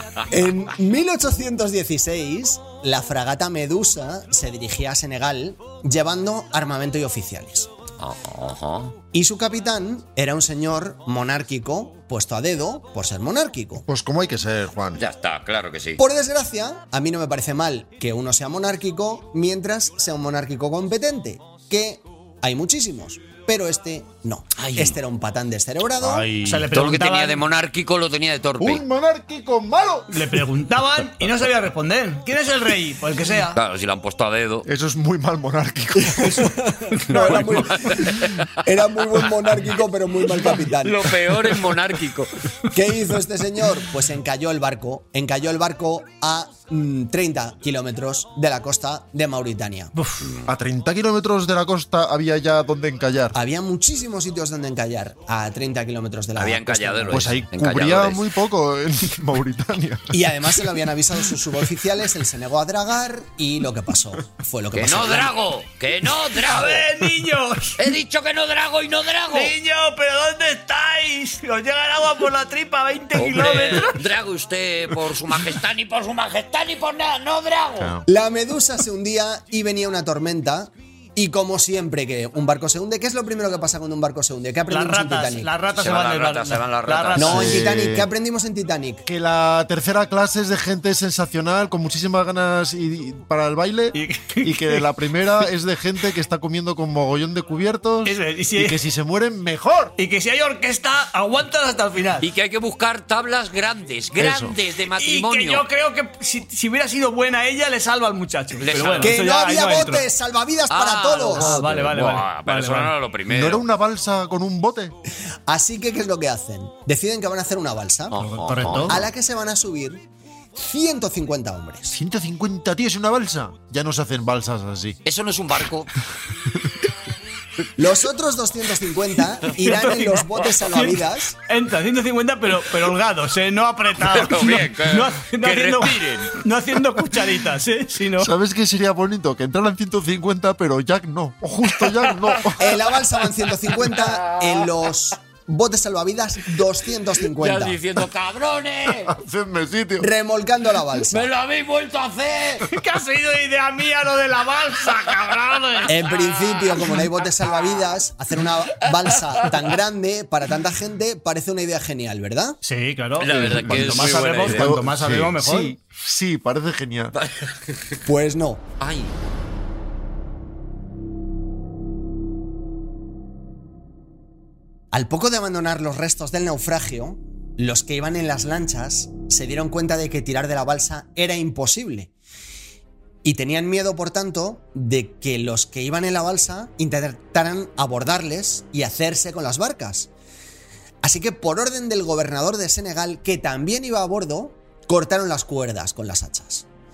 En 1816, la fragata Medusa se dirigía a Senegal llevando armamento y oficiales. Ajá. Y su capitán era un señor monárquico, puesto a dedo por ser monárquico. Pues como hay que ser, Juan. Ya está, claro que sí. Por desgracia, a mí no me parece mal que uno sea monárquico mientras sea un monárquico competente, que hay muchísimos, pero este no. Ay. Este era un patán descerebrado. O sea, le Todo lo que preguntaban- tenía de monárquico lo tenía de torpe. ¡Un monárquico malo! Le preguntaban y no sabía responder. ¿Quién es el rey? Pues el que sea. Claro, si lo han puesto a dedo. Eso es muy mal monárquico. No, era, muy, era muy buen monárquico, pero muy mal capitán. Lo peor es monárquico. ¿Qué hizo este señor? Pues encalló el barco. Encalló el barco a mm, 30 kilómetros de la costa de Mauritania. A 30 kilómetros de la costa había ya donde encallar. Había muchísimos sitios donde encallar a 30 kilómetros de la Había costa. encallado Pues ahí cubría muy poco en Mauritania. Y además se lo habían avisado sus suboficiales, él se negó a dragar y lo que pasó fue lo que, ¡Que pasó. no drago! ¡Que no drago! ¡Eh, niños! ¡He dicho que no drago y no drago! ¡Niños, pero dónde estáis! ¡Os llega el agua por la tripa, 20 Hombre, kilómetros! drago usted por su majestad, ni por su majestad, ni por nada, no drago. La medusa se hundía y venía una tormenta. Y como siempre que un barco se hunde, ¿qué es lo primero que pasa cuando un barco se hunde? ¿Qué Las aprendimos en ratas, Titanic? las ratas Se se, van van las del ratas, bar- se van las la- ratas. No, en Sí. Titanic, ¿qué aprendimos en Titanic? Que la tercera clase es de gente sensacional, con muchísimas ganas y, y para el baile. Y- Y que la primera es de gente que está comiendo con mogollón de cubiertos. Eso es, y si- y que si se mueren, mejor. Y que si hay orquesta, aguantan hasta el final. Y que hay que buscar tablas grandes, grandes de Y matrimonio. que yo creo que si, si hubiera sido buena ella, le salva al muchacho. Le Pero salva. bueno, Que eso no ya ahí había entro. botes, salvavidas Ah, para todos. Ah, vale, vale, Buah, vale. Pero Vale, eso vale. no era lo primero. ¿No era una balsa con un bote? Así que, ¿qué es lo que hacen? Deciden que van a hacer una balsa Ojo, Correcto. ojo. a la que se van a subir 150 hombres. 150 tíos en una balsa. Ya no se hacen balsas así. Eso no es un barco. Los otros 250 irán en los botes salvavidas. Entra, 150, pero, pero holgados, ¿eh? No apretados. Pero bien, no, que- no ha- no que haciendo, respiren. no haciendo cucharitas, ¿eh? Sino, ¿Sabes qué sería bonito? Que entraran 150, pero Jack no. Justo Jack no. En la balsa van 150, en los botes salvavidas Ya 250. diciendo, cabrones, Hacedme sitio. Remolcando la balsa. me lo habéis vuelto a hacer. que ha sido idea mía lo de la balsa, cabrones. En principio, como no hay botes salvavidas, hacer una balsa tan grande para tanta gente parece una idea genial, ¿verdad? Sí, claro. La verdad que cuanto es más muy buena sabemos, idea. cuanto más Sí, sabemos, mejor. Sí, sí, parece genial. Pues no. Ay, Al poco de abandonar los restos del naufragio, los que iban en las lanchas se dieron cuenta de que tirar de la balsa era imposible. Y tenían miedo, por tanto, de que los que iban en la balsa intentaran abordarles y hacerse con las barcas. Así que por orden del gobernador de Senegal, que también iba a bordo, cortaron las cuerdas con las hachas.